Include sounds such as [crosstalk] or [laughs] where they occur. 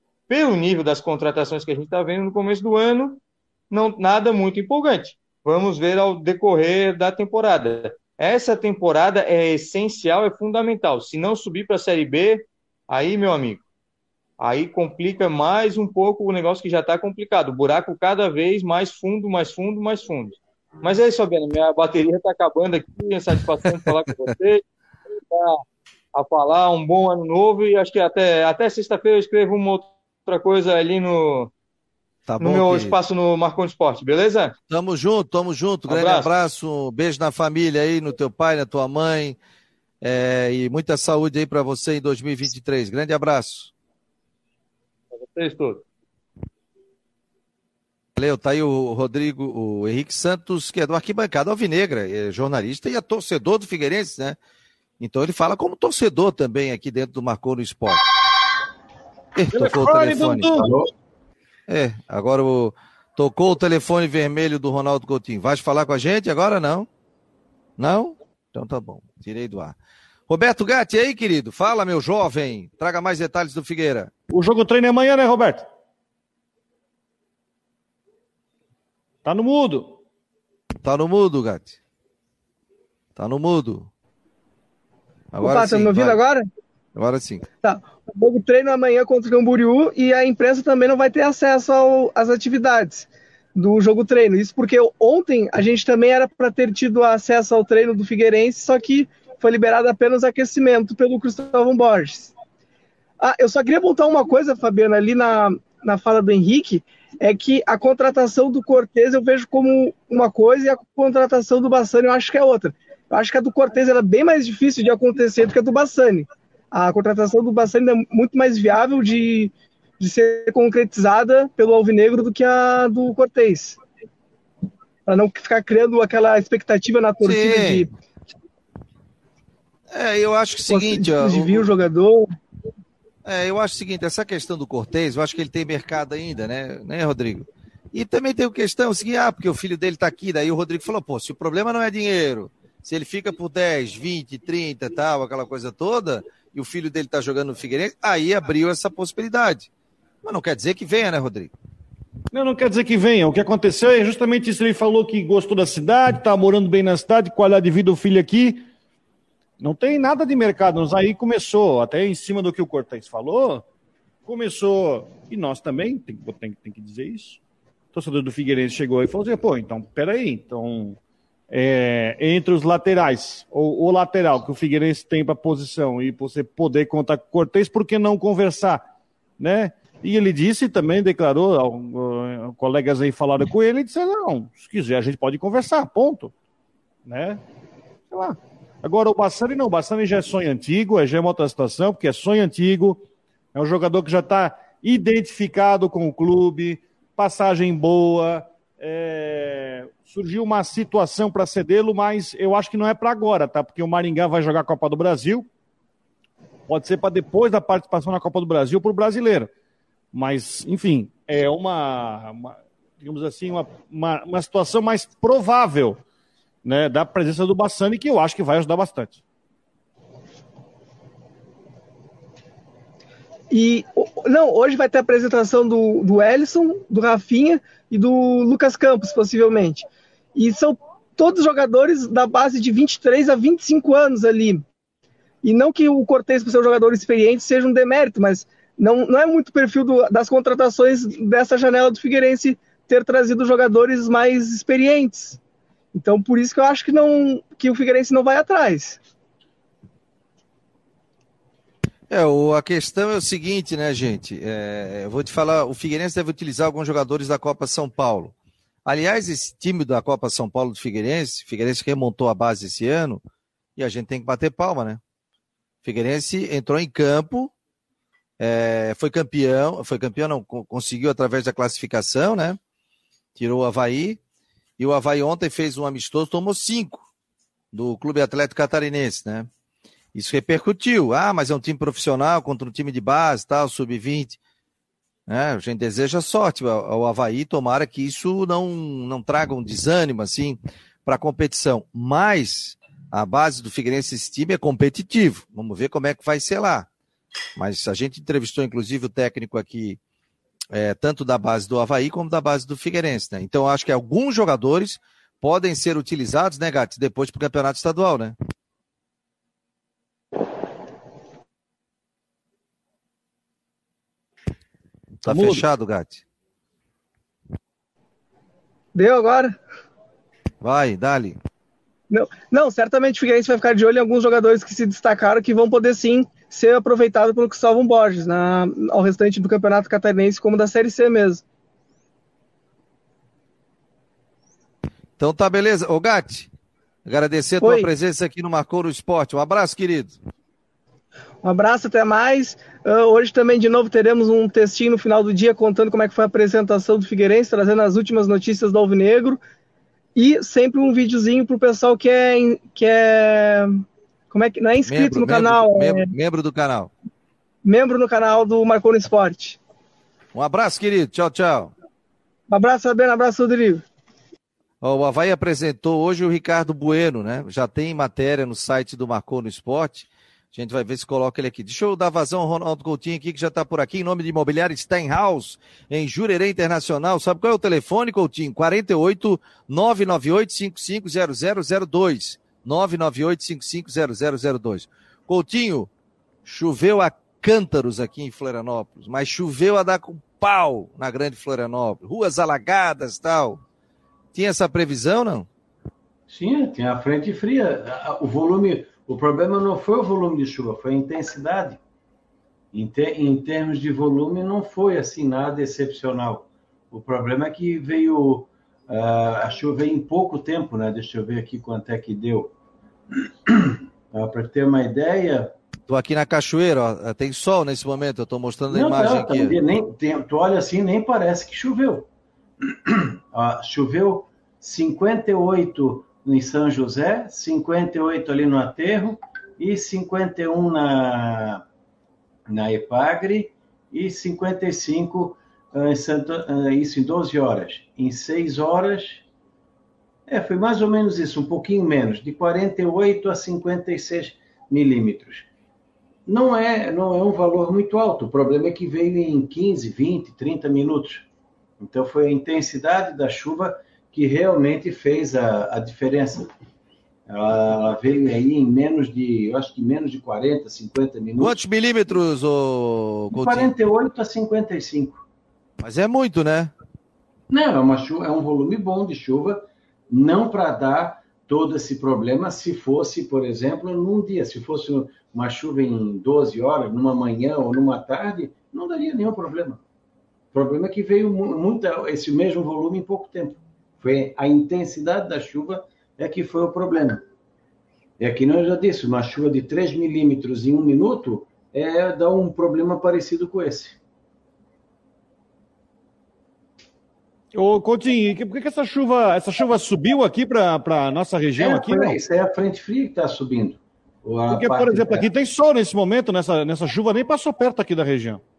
Pelo nível das contratações que a gente está vendo no começo do ano, não nada muito empolgante. Vamos ver ao decorrer da temporada. Essa temporada é essencial, é fundamental. Se não subir para a Série B, aí, meu amigo, aí complica mais um pouco o negócio que já está complicado. O buraco cada vez mais fundo, mais fundo, mais fundo. Mas é isso, Fabiano. Minha bateria está acabando aqui. É satisfação de falar com você. [laughs] A falar um bom ano novo e acho que até, até sexta-feira eu escrevo uma outra coisa ali no, tá no meu querido. espaço no Marcon Esporte, beleza? Tamo junto, tamo junto. Um Grande abraço. abraço, beijo na família aí, no teu pai, na tua mãe. É, e muita saúde aí para você em 2023. Grande abraço. Para vocês todos. Valeu, tá aí o Rodrigo, o Henrique Santos, que é do Arquibancada Alvinegra, é jornalista e é torcedor do Figueirense, né? Então ele fala como torcedor também aqui dentro do Marcou no Esporte. Tocou o telefone. É, agora o, tocou o telefone vermelho do Ronaldo Coutinho. Vai falar com a gente agora? Não? Não? Então tá bom. Tirei do ar. Roberto Gatti, aí, querido? Fala, meu jovem. Traga mais detalhes do Figueira. O jogo treino é amanhã, né, Roberto? Tá no mudo. Tá no mudo, Gatti. Tá no mudo. Agora Opa, sim, tá me ouvindo vai. agora? Agora sim. Tá. O jogo treino amanhã contra o Camboriú e a imprensa também não vai ter acesso às atividades do jogo treino. Isso porque ontem a gente também era para ter tido acesso ao treino do Figueirense, só que foi liberado apenas aquecimento pelo Cristóvão Borges. Ah, eu só queria voltar uma coisa, Fabiana, ali na, na fala do Henrique, é que a contratação do Cortez eu vejo como uma coisa e a contratação do Bassani eu acho que é outra. Eu acho que a do Cortez era bem mais difícil de acontecer do que a do Bassani. A contratação do Bassani é muito mais viável de, de ser concretizada pelo Alvinegro do que a do Cortez. Para não ficar criando aquela expectativa na torcida Sim. de. É, eu acho que é o seguinte. Ó, de o jogador. É, eu acho o seguinte, essa questão do Cortez, eu acho que ele tem mercado ainda, né, né, Rodrigo? E também tem a questão, o seguinte, ah, porque o filho dele está aqui, daí o Rodrigo falou, pô, se o problema não é dinheiro, se ele fica por 10, 20, 30 tal, aquela coisa toda, e o filho dele está jogando no Figueirense, aí abriu essa possibilidade. Mas não quer dizer que venha, né, Rodrigo? Não, não quer dizer que venha. O que aconteceu é justamente isso. Ele falou que gostou da cidade, está morando bem na cidade, qualidade de vida do filho aqui. Não tem nada de mercado. Aí começou, até em cima do que o Cortez falou, começou, e nós também, tem, tem, tem que dizer isso. O torcedor do Figueirense chegou e falou assim: pô, então, peraí, então, é, entre os laterais, ou o lateral que o Figueirense tem para posição e você poder contar com o por que não conversar? Né? E ele disse também, declarou, uh, colegas aí falaram com ele, e disseram, não, se quiser a gente pode conversar, ponto. Né? Sei lá. Agora o Bassani não, o Bassani já é sonho antigo, já é uma outra situação, porque é sonho antigo, é um jogador que já está identificado com o clube, passagem boa, é... surgiu uma situação para cedê-lo, mas eu acho que não é para agora, tá? Porque o Maringá vai jogar a Copa do Brasil, pode ser para depois da participação na Copa do Brasil para o brasileiro. Mas, enfim, é uma, uma digamos assim, uma, uma, uma, situação mais provável né, da presença do Bassani, que eu acho que vai ajudar bastante. E não, hoje vai ter a apresentação do, do Ellison, do Rafinha e do Lucas Campos, possivelmente. E são todos jogadores da base de 23 a 25 anos ali. E não que o Cortez, por ser um jogador experiente, seja um demérito, mas não, não é muito perfil do, das contratações dessa janela do Figueirense ter trazido jogadores mais experientes. Então, por isso que eu acho que, não, que o Figueirense não vai atrás. É, o, a questão é o seguinte, né, gente? É, eu vou te falar, o Figueirense deve utilizar alguns jogadores da Copa São Paulo. Aliás, esse time da Copa São Paulo do Figueirense, Figueirense remontou a base esse ano, e a gente tem que bater palma, né? Figueirense entrou em campo é, foi campeão, foi campeão, não, conseguiu através da classificação, né? Tirou o Havaí. E o Havaí ontem fez um amistoso, tomou cinco do Clube Atlético Catarinense, né? Isso repercutiu. Ah, mas é um time profissional contra um time de base, tal, sub-20. É, a gente deseja sorte ao Havaí, tomara que isso não, não traga um desânimo, assim, para a competição. Mas a base do Figueirense, esse time é competitivo. Vamos ver como é que vai ser lá. Mas a gente entrevistou, inclusive, o técnico aqui, é, tanto da base do Havaí como da base do Figueirense, né? Então, acho que alguns jogadores podem ser utilizados, né, Gats, depois para o campeonato estadual, né? Tá Mudo. fechado, Gatti. Deu agora? Vai, dali. Não, não, certamente o Figueirense vai ficar de olho em alguns jogadores que se destacaram que vão poder sim ser aproveitado pelo Cristóvão Borges na, ao restante do Campeonato Catarinense, como da Série C mesmo. Então tá beleza. Ô Gatti, agradecer a tua Oi. presença aqui no Marcou no Esporte. Um abraço, querido. Um abraço, até mais. Uh, hoje também, de novo, teremos um textinho no final do dia contando como é que foi a apresentação do Figueirense, trazendo as últimas notícias do Alvinegro. E sempre um videozinho para o pessoal que é, que é como é que não é inscrito membro, no canal? Membro, é... membro, do canal. Membro no canal do Marconi Esporte. Um abraço, querido. Tchau, tchau. Um abraço, Fabiano. Um abraço, Rodrigo. o Havaí apresentou hoje o Ricardo Bueno, né? Já tem matéria no site do Marcou no Esporte. A gente vai ver se coloca ele aqui. Deixa eu dar vazão ao Ronaldo Coutinho aqui, que já está por aqui, em nome de Imobiliário Steinhaus, em Jurerê Internacional. Sabe qual é o telefone, Coutinho? 48 998 550002. 998-550002. Coutinho, choveu a cântaros aqui em Florianópolis, mas choveu a dar com pau na Grande Florianópolis. Ruas alagadas tal. Tinha essa previsão, não? Tinha, tinha a frente fria. O volume, o problema não foi o volume de chuva, foi a intensidade. Em, em termos de volume, não foi assim nada excepcional. O problema é que veio Uh, a chuva em pouco tempo, né? Deixa eu ver aqui quanto é que deu. [clears throat] Uh, Para ter uma ideia. Estou aqui na cachoeira, ó. tem sol nesse momento, eu estou mostrando a não, imagem não, aqui. Nem, tem, tu olha assim, nem parece que choveu. Uh, [clears throat] choveu 58 em São José, 58 ali no Aterro e 51 na, na Epagre e 55 em Santo, isso em 12 horas. Em 6 horas, é, foi mais ou menos isso, um pouquinho menos, de 48 a 56 milímetros. Não é, não é um valor muito alto, o problema é que veio em 15, 20, 30 minutos. Então foi a intensidade da chuva que realmente fez a, a diferença. Ela, ela, veio aí em menos de, eu acho que menos de 40, 50 minutos. Quantos milímetros, ô Coutinho? 48 a 55. Mas é muito, né? Não, é, uma chuva, é um volume bom de chuva, não para dar todo esse problema se fosse, por exemplo, num dia. Se fosse uma chuva em 12 horas, numa manhã ou numa tarde, não daria nenhum problema. O problema é que veio muito, esse mesmo volume em pouco tempo. Foi a intensidade da chuva é que foi o problema. É que eu já disse, uma chuva de 3 milímetros em um minuto é, dá um problema parecido com esse. Ô, Coutinho, por que, que essa chuva, essa chuva subiu aqui para a nossa região? É, aqui, isso é a frente fria que está subindo. Porque, por exemplo, aqui tem sol nesse momento, nessa, nessa chuva nem passou perto aqui da região.